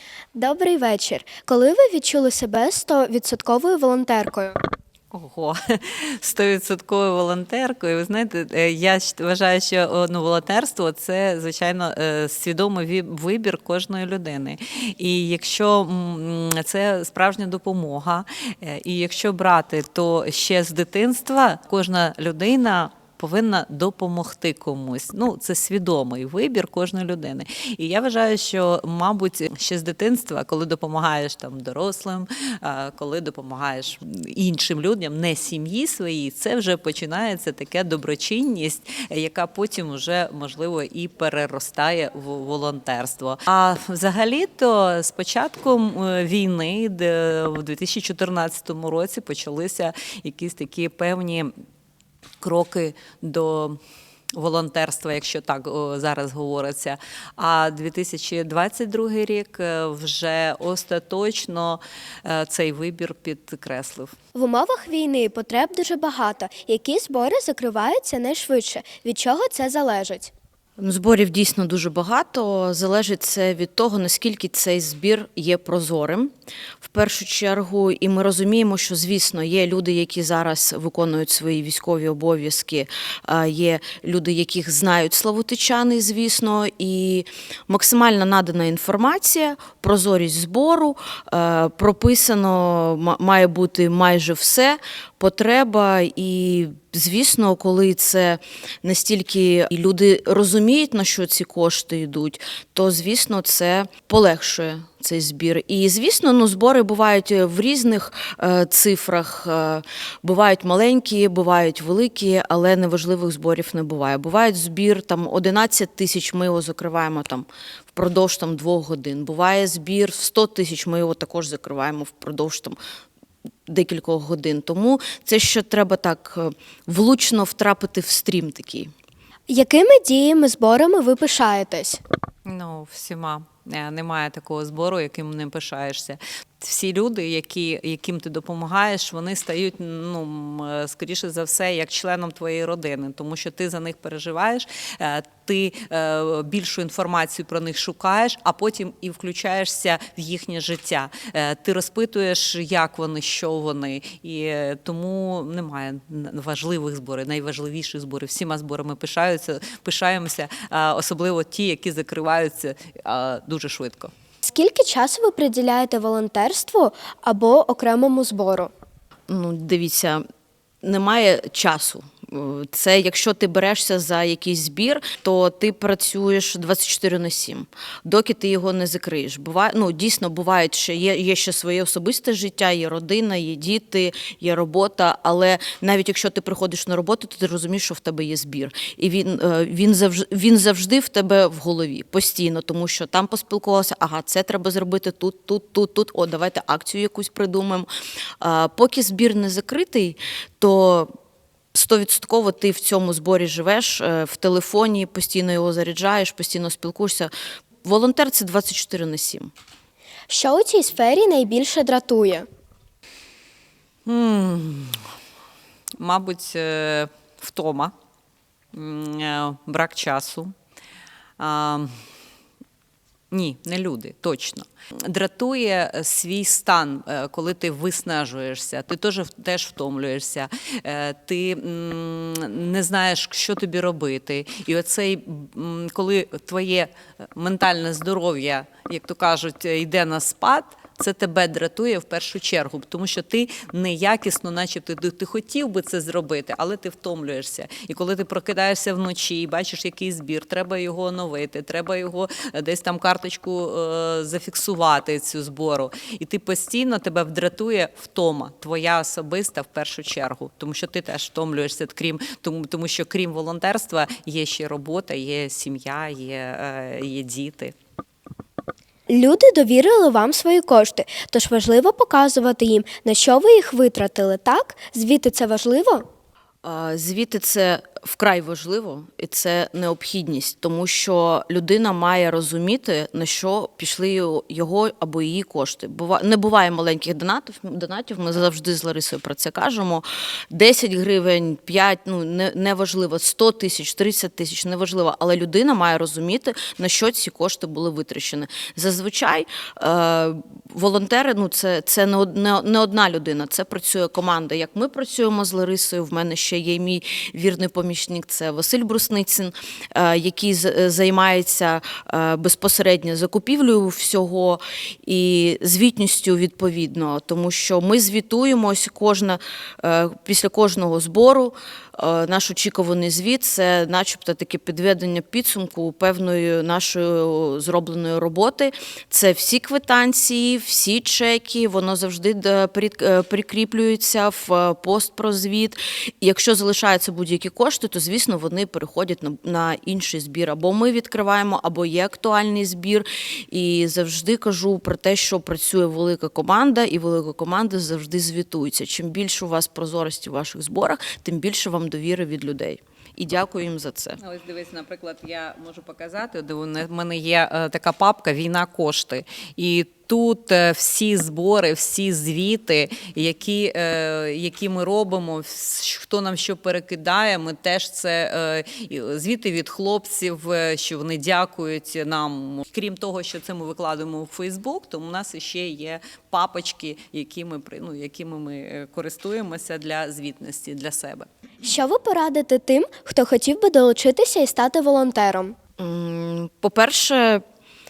Добрий вечір. Коли ви відчули себе 100% волонтеркою? Ого, стовідсотковою волонтеркою. Ви знаєте, е, я вважаю, що ну, волонтерство це звичайно е, свідомий вибір кожної людини. І якщо це справжня допомога, е, і якщо брати, то ще з дитинства кожна людина. Повинна допомогти комусь. Ну, це свідомий вибір кожної людини. І я вважаю, що, мабуть, ще з дитинства, коли допомагаєш там дорослим, коли допомагаєш іншим людям, не сім'ї своїй, це вже починається така доброчинність, яка потім вже можливо і переростає в волонтерство. А взагалі-то з початком е, війни, де в 2014 році почалися якісь такі певні кроки до волонтерства, якщо так зараз говориться. А 2022 рік е, вже остаточно е, цей вибір підкреслив. В умовах війни потреб дуже багато. Які збори закриваються найшвидше? Від чого це залежить? Зборів дійсно дуже багато. Залежить це від того, наскільки цей збір є прозорим. В першу чергу, і ми розуміємо, що звісно є люди, які зараз виконують свої військові обов'язки. Є люди, яких знають славутичани, звісно, і максимально надана інформація, прозорість збору, е, прописано має бути майже все. Потреба і, звісно, коли це настільки люди розуміють, на що ці кошти йдуть, то звісно це полегшує цей збір. І звісно, ну збори бувають в різних е, цифрах. Е, бувають маленькі, бувають великі, але неважливих зборів не буває. Буває збір там 11 тисяч. Ми його закриваємо там впродовж там двох годин. Буває збір в 100 тисяч. Ми його також закриваємо впродовж там декількох годин. Тому це ще треба так е, влучно втрапити в стрім такий. Якими діями зборами ви пишаєтесь? Ну, всіма. Е, Немає такого збору, яким не пишаєшся. Всі люди, які, яким ти допомагаєш, вони стають, ну, е, скоріше за все, як членом твоєї родини, тому що ти за них переживаєш, е, ти більшу інформацію про них шукаєш, а потім і включаєшся в їхнє життя. Ти розпитуєш, як вони, що вони, і тому немає важливих зборів, найважливіших зборів. Всіма зборами пишаються, пишаємося, особливо ті, які закриваються дуже швидко. Скільки часу ви приділяєте волонтерству або окремому збору? Ну, дивіться, немає часу. Це якщо ти берешся за якийсь збір, то ти працюєш 24 на 7, доки ти його не закриєш. Буває, ну дійсно бувають ще є, є ще своє особисте життя, є родина, є діти, є робота. Але навіть якщо ти приходиш на роботу, то ти розумієш, що в тебе є збір, і він, е, він завжди він завжди в тебе в голові постійно, тому що там поспілкувалися, ага, це треба зробити тут, тут, тут, тут. О, давайте акцію якусь придумаємо. Поки збір не закритий, то Стовідсотково ти в цьому зборі живеш е, в телефоні, постійно його заряджаєш, постійно спілкуєшся. Волонтер це 24 на 7. Що у цій сфері найбільше дратує? Мабуть, е, втома, е, брак часу. Ні, не люди, точно. Дратує е, свій стан, е, коли ти виснажуєшся, ти теж, теж втомлюєшся, е, ти не знаєш, що тобі робити. І оцей, коли твоє ментальне здоров'я, як то кажуть, йде на спад. Це тебе дратує в першу чергу, тому що ти неякісно, начебто ти, ти хотів би це зробити, але ти втомлюєшся. І коли ти прокидаєшся вночі і бачиш який збір, треба його оновити, треба його е, десь там карточку е, зафіксувати цю збору. І ти постійно тебе вдратує втома, твоя особиста в першу чергу, тому що ти теж втомлюєшся, крім тому, тому що крім волонтерства є ще робота, є сім'я, є, е, є діти. Люди довірили вам свої кошти, тож важливо показувати їм, на що ви їх витратили, так? Звідти це важливо? А, Звідти це вкрай важливо, і це необхідність, тому що людина має розуміти, на що пішли його- або її кошти. Не буває маленьких донатів. Донатів. Ми завжди з Ларисою про це кажемо. 10 гривень, 5, ну не, не важливо, 100 тисяч, 30 тисяч, неважливо. Але людина має розуміти, на що ці кошти були витрачені. Зазвичай е, волонтери, ну це, це не, не, не одна людина, це працює команда. Як ми працюємо з Ларисою, в мене ще є мій вірний помічник, це Василь Брусницин, е, який е, займається е, безпосередньо закупівлею всього і звітністю відповідно, тому що ми звітуємось кожна після кожного збору. Наш очікуваний звіт це, начебто, таке підведення підсумку певної нашої зробленої роботи. Це всі квитанції, всі чеки, воно завжди прикріплюється в пост про звіт. Якщо залишаються будь-які кошти, то звісно вони переходять на, на інший збір. Або ми відкриваємо, або є актуальний збір. І завжди кажу про те, що працює велика команда, і велика команда завжди звітується. Чим більше у вас прозорості в ваших зборах, тим більше вам довіри від людей. І дякую їм за це. Ось дивись, наприклад, я можу показати, де у мене є е, така папка Війна кошти. І тут е, всі збори, всі звіти, які, е, які ми робимо, хто нам що перекидає, ми теж це звіти від хлопців, що вони дякують нам. Крім того, що це ми викладаємо у Фейсбук, то у нас ще є папочки, які ми при- ну, якими ми користуємося для звітності для себе. Що ви порадите тим, хто хотів би долучитися і стати волонтером? По-перше,